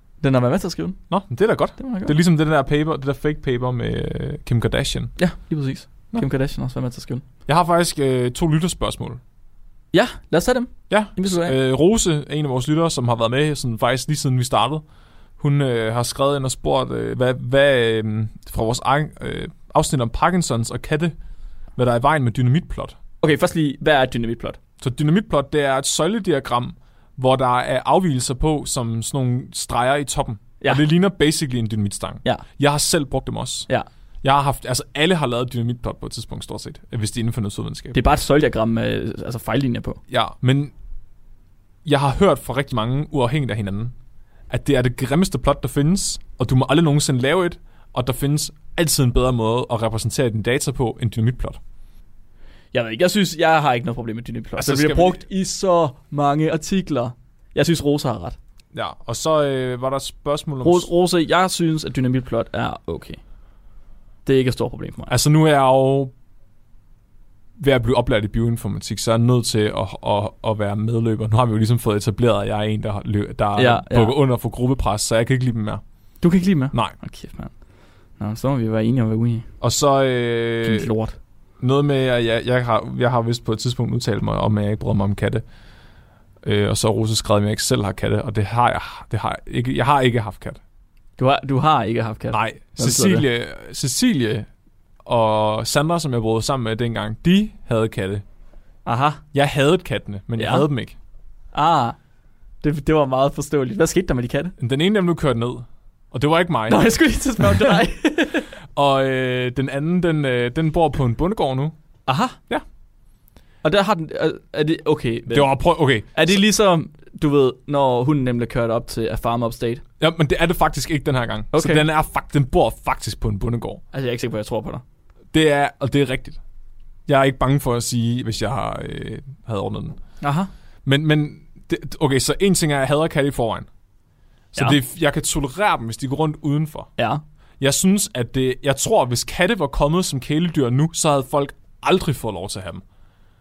Den har været med til at skrive den. Nå, men det er da godt. Det må jeg Det er ligesom det der paper, det der fake paper med øh, Kim Kardashian. Ja, lige præcis. Nå. Kim Kardashian har også været med til at skrive den. Jeg har faktisk øh, to lytterspørgsmål. Ja, lad os tage dem. Ja, Jamen, så er øh, Rose, en af vores lyttere, som har været med sådan, faktisk lige siden vi startede, hun øh, har skrevet ind og spurgt, øh, hvad, hvad øh, fra vores egen, øh, afsnit om Parkinsons og katte, hvad der er i vejen med dynamitplot. Okay, først lige, hvad er et dynamitplot? Så dynamitplot, det er et søjlediagram, hvor der er afvielser på, som sådan nogle streger i toppen. Ja. Ja. Og det ligner basically en dynamitstang. Ja. Jeg har selv brugt dem også. Ja. Jeg har haft, altså alle har lavet dynamitplot på et tidspunkt stort set, øh, hvis det er inden for naturvidenskab. Det er bare et søjldiagram med altså fejllinjer på. Ja, men jeg har hørt fra rigtig mange uafhængigt af hinanden, at det er det grimmeste plot, der findes, og du må aldrig nogensinde lave et, og der findes altid en bedre måde at repræsentere dine data på end dynamitplot. Jeg ved ikke, jeg synes, jeg har ikke noget problem med dynamitplot. Altså, Altså, det bliver skal vi- brugt i så mange artikler. Jeg synes, Rosa har ret. Ja, og så øh, var der et spørgsmål om... Rose, Rose, jeg synes, at dynamitplot er okay. Det er ikke et stort problem for mig. Altså nu er jeg jo ved at blive oplært i bioinformatik, så er jeg nødt til at, at, at være medløber. Nu har vi jo ligesom fået etableret, at jeg er en, der, lø- der Ja, ja, ja. ja. bukker under for gruppepres, så jeg kan ikke lide dem mere. Du kan ikke lide med? Nej. Åh, kæft, mand. Nå, så må vi være enige om, hvad vi er. Og så Det øh, er lort. noget med, at jeg, jeg, har, jeg har vist på et tidspunkt udtalt mig om, at jeg ikke bryder mig om katte. Øh, og så har Rosa skrevet, at jeg ikke selv har katte, og det har jeg, det har jeg ikke. Jeg har ikke haft kat. Du har, du har ikke haft kat. Nej, betyder det? Cecilie, Cecilie og Sandra, som jeg boede sammen med dengang, de havde katte. Aha. Jeg havde kattene, men ja. Ja. jeg havde dem ikke. Ah. Det, det var meget forståeligt. Hvad skete der med de katte? Den ene af dem nu kørt ned, og det var ikke mig. Nå, jeg skulle lige til at spørge om det er dig. Og øh, den anden, den, øh, den bor på en bondegård nu. Aha. Ja. Og der har den... Er, er det... Okay. Det var prøv, okay. Er det ligesom, du ved, når hun nemlig kørte op til A Farm Upstate? Ja, men det er det faktisk ikke den her gang. Okay. Så Okay. den, er, fakt- den bor faktisk på en bondegård. Altså, jeg er ikke sikker på, at jeg tror på dig. Det er, og det er rigtigt. Jeg er ikke bange for at sige, hvis jeg har, øh, havde ordnet den. Aha. Men, men det, okay, så en ting er, at jeg hader katte i forvejen. Så Ja. ja. det, jeg kan tolerere dem, hvis de går rundt udenfor. Ja. Jeg synes, at det, jeg tror, at hvis katte var kommet som kæledyr nu, så havde folk aldrig fået lov til at have dem.